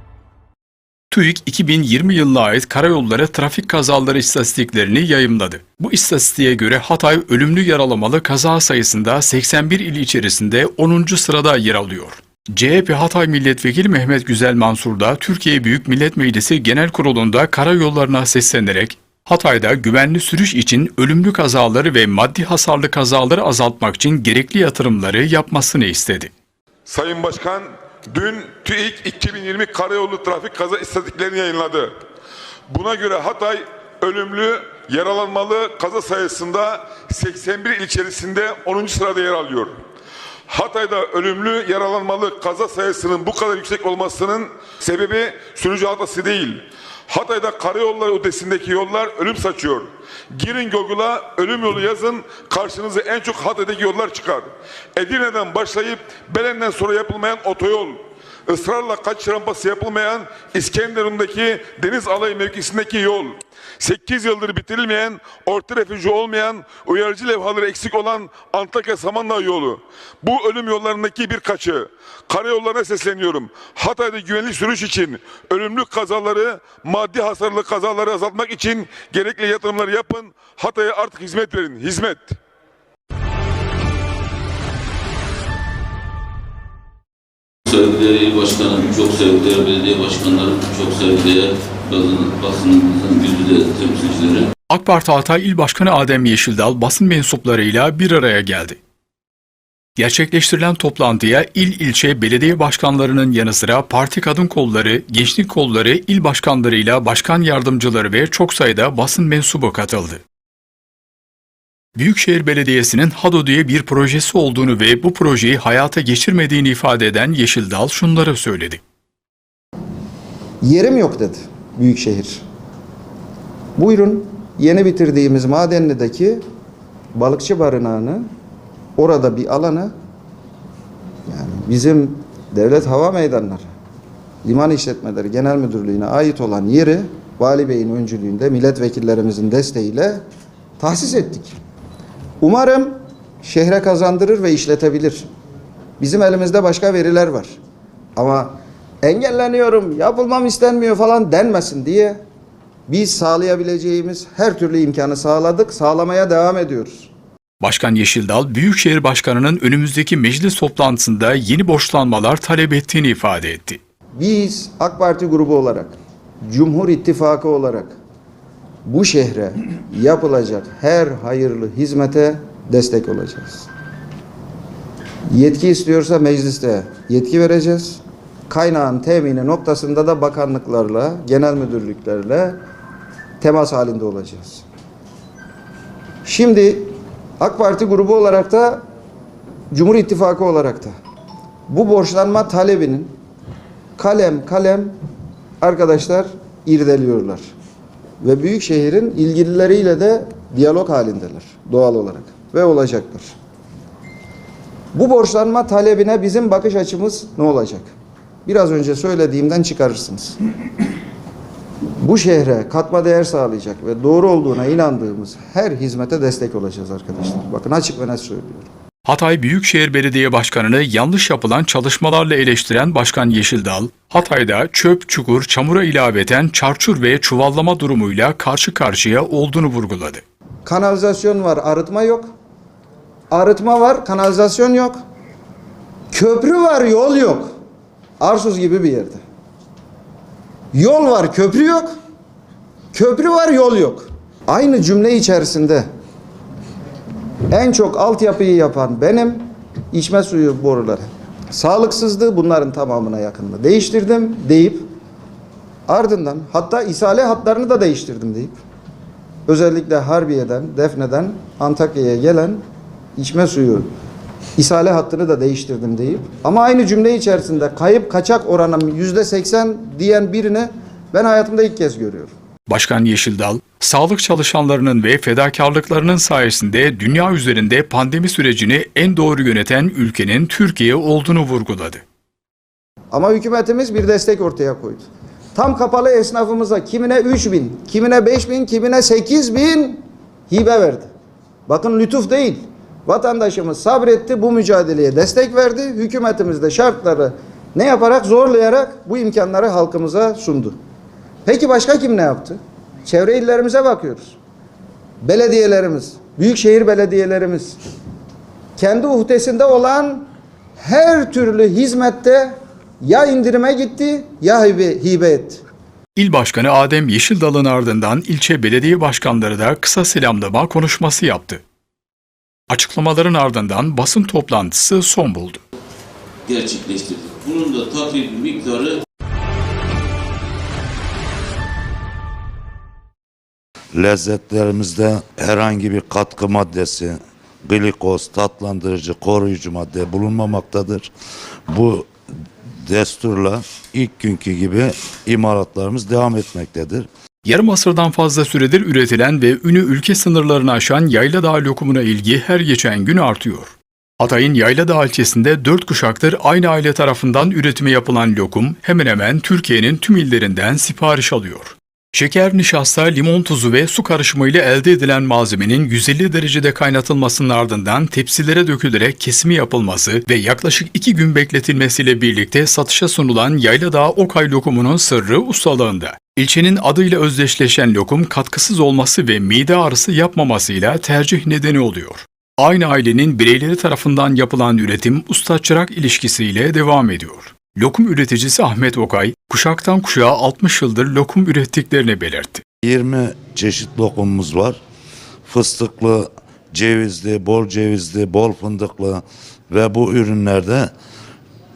TÜİK 2020 yılına ait karayolları trafik kazaları istatistiklerini yayımladı. Bu istatistiğe göre Hatay ölümlü yaralamalı kaza sayısında 81 il içerisinde 10. sırada yer alıyor. CHP Hatay Milletvekili Mehmet Güzel Mansur da Türkiye Büyük Millet Meclisi Genel Kurulu'nda karayollarına seslenerek Hatay'da güvenli sürüş için ölümlü kazaları ve maddi hasarlı kazaları azaltmak için gerekli yatırımları yapmasını istedi. Sayın Başkan dün TÜİK 2020 karayolu trafik kaza istatistiklerini yayınladı. Buna göre Hatay ölümlü yaralanmalı kaza sayısında 81 il içerisinde 10. sırada yer alıyor. Hatay'da ölümlü yaralanmalı kaza sayısının bu kadar yüksek olmasının sebebi sürücü hatası değil. Hatay'da karayolları ötesindeki yollar ölüm saçıyor. Girin Google'a ölüm yolu yazın karşınıza en çok Hatay'daki yollar çıkar. Edirne'den başlayıp Belen'den sonra yapılmayan otoyol, ısrarla kaç rampası yapılmayan İskenderun'daki deniz alayı mevkisindeki yol, 8 yıldır bitirilmeyen, orta refüji olmayan, uyarıcı levhaları eksik olan Antakya Samandağ yolu. Bu ölüm yollarındaki birkaçı. Karayollarına sesleniyorum. Hatay'da güvenli sürüş için ölümlü kazaları, maddi hasarlı kazaları azaltmak için gerekli yatırımları yapın. Hatay'a artık hizmet verin. Hizmet. Saygıdeğer il başkanım, çok saygıdeğer belediye başkanlarım, çok saygıdeğer basın, basınımızın güzide temsilcileri. AK Parti Hatay İl Başkanı Adem Yeşildal basın mensuplarıyla bir araya geldi. Gerçekleştirilen toplantıya il ilçe belediye başkanlarının yanı sıra parti kadın kolları, gençlik kolları, il başkanlarıyla başkan yardımcıları ve çok sayıda basın mensubu katıldı. Büyükşehir Belediyesi'nin HADO diye bir projesi olduğunu ve bu projeyi hayata geçirmediğini ifade eden Yeşildal şunları söyledi. Yerim yok dedi Büyükşehir. Buyurun yeni bitirdiğimiz Madenli'deki balıkçı barınağını orada bir alanı yani bizim devlet hava meydanları liman işletmeleri genel müdürlüğüne ait olan yeri vali beyin öncülüğünde milletvekillerimizin desteğiyle tahsis ettik. Umarım şehre kazandırır ve işletebilir. Bizim elimizde başka veriler var. Ama engelleniyorum, yapılmam istenmiyor falan denmesin diye biz sağlayabileceğimiz her türlü imkanı sağladık, sağlamaya devam ediyoruz. Başkan Yeşildal, Büyükşehir Başkanı'nın önümüzdeki meclis toplantısında yeni borçlanmalar talep ettiğini ifade etti. Biz AK Parti grubu olarak, Cumhur İttifakı olarak bu şehre yapılacak her hayırlı hizmete destek olacağız. Yetki istiyorsa mecliste yetki vereceğiz. Kaynağın temini noktasında da bakanlıklarla, genel müdürlüklerle temas halinde olacağız. Şimdi AK Parti grubu olarak da Cumhur İttifakı olarak da bu borçlanma talebinin kalem kalem arkadaşlar irdeliyorlar. Ve büyük şehrin ilgilileriyle de diyalog halindeler doğal olarak ve olacaklar. Bu borçlanma talebine bizim bakış açımız ne olacak? Biraz önce söylediğimden çıkarırsınız. Bu şehre katma değer sağlayacak ve doğru olduğuna inandığımız her hizmete destek olacağız arkadaşlar. Bakın açık ve net söylüyorum. Hatay Büyükşehir Belediye Başkanı'nı yanlış yapılan çalışmalarla eleştiren Başkan Yeşildal, Hatay'da çöp, çukur, çamura ilaveten çarçur ve çuvallama durumuyla karşı karşıya olduğunu vurguladı. Kanalizasyon var, arıtma yok. Arıtma var, kanalizasyon yok. Köprü var, yol yok. Arsuz gibi bir yerde. Yol var, köprü yok. Köprü var, yol yok. Aynı cümle içerisinde en çok altyapıyı yapan benim içme suyu boruları. Sağlıksızdı bunların tamamına yakınını değiştirdim deyip ardından hatta isale hatlarını da değiştirdim deyip özellikle Harbiye'den, Defne'den Antakya'ya gelen içme suyu isale hattını da değiştirdim deyip ama aynı cümle içerisinde kayıp kaçak oranım yüzde seksen diyen birini ben hayatımda ilk kez görüyorum. Başkan Yeşildal, sağlık çalışanlarının ve fedakarlıklarının sayesinde dünya üzerinde pandemi sürecini en doğru yöneten ülkenin Türkiye olduğunu vurguladı. Ama hükümetimiz bir destek ortaya koydu. Tam kapalı esnafımıza kimine 3 bin, kimine 5 bin, kimine 8 bin hibe verdi. Bakın lütuf değil. Vatandaşımız sabretti, bu mücadeleye destek verdi. Hükümetimiz de şartları ne yaparak zorlayarak bu imkanları halkımıza sundu. Peki başka kim ne yaptı? Çevre illerimize bakıyoruz. Belediyelerimiz, büyükşehir belediyelerimiz kendi uhdesinde olan her türlü hizmette ya indirime gitti ya hibe, hibe etti. İl Başkanı Adem Yeşildal'ın ardından ilçe belediye başkanları da kısa selamlama konuşması yaptı. Açıklamaların ardından basın toplantısı son buldu. gerçekleştirdik. Bunun da takribi miktarı lezzetlerimizde herhangi bir katkı maddesi, glikoz, tatlandırıcı, koruyucu madde bulunmamaktadır. Bu desturla ilk günkü gibi imalatlarımız devam etmektedir. Yarım asırdan fazla süredir üretilen ve ünü ülke sınırlarını aşan Yayladağ lokumuna ilgi her geçen gün artıyor. Hatay'ın Yayladağ ilçesinde dört kuşaktır aynı aile tarafından üretimi yapılan lokum hemen hemen Türkiye'nin tüm illerinden sipariş alıyor. Şeker, nişasta, limon tuzu ve su karışımıyla elde edilen malzemenin 150 derecede kaynatılmasının ardından tepsilere dökülerek kesimi yapılması ve yaklaşık 2 gün bekletilmesiyle birlikte satışa sunulan Yayladağ Okay lokumunun sırrı ustalığında. İlçenin adıyla özdeşleşen lokum katkısız olması ve mide ağrısı yapmamasıyla tercih nedeni oluyor. Aynı ailenin bireyleri tarafından yapılan üretim usta-çırak ilişkisiyle devam ediyor. Lokum üreticisi Ahmet Okay, kuşaktan kuşağa 60 yıldır lokum ürettiklerini belirtti. 20 çeşit lokumumuz var. Fıstıklı, cevizli, bol cevizli, bol fındıklı ve bu ürünlerde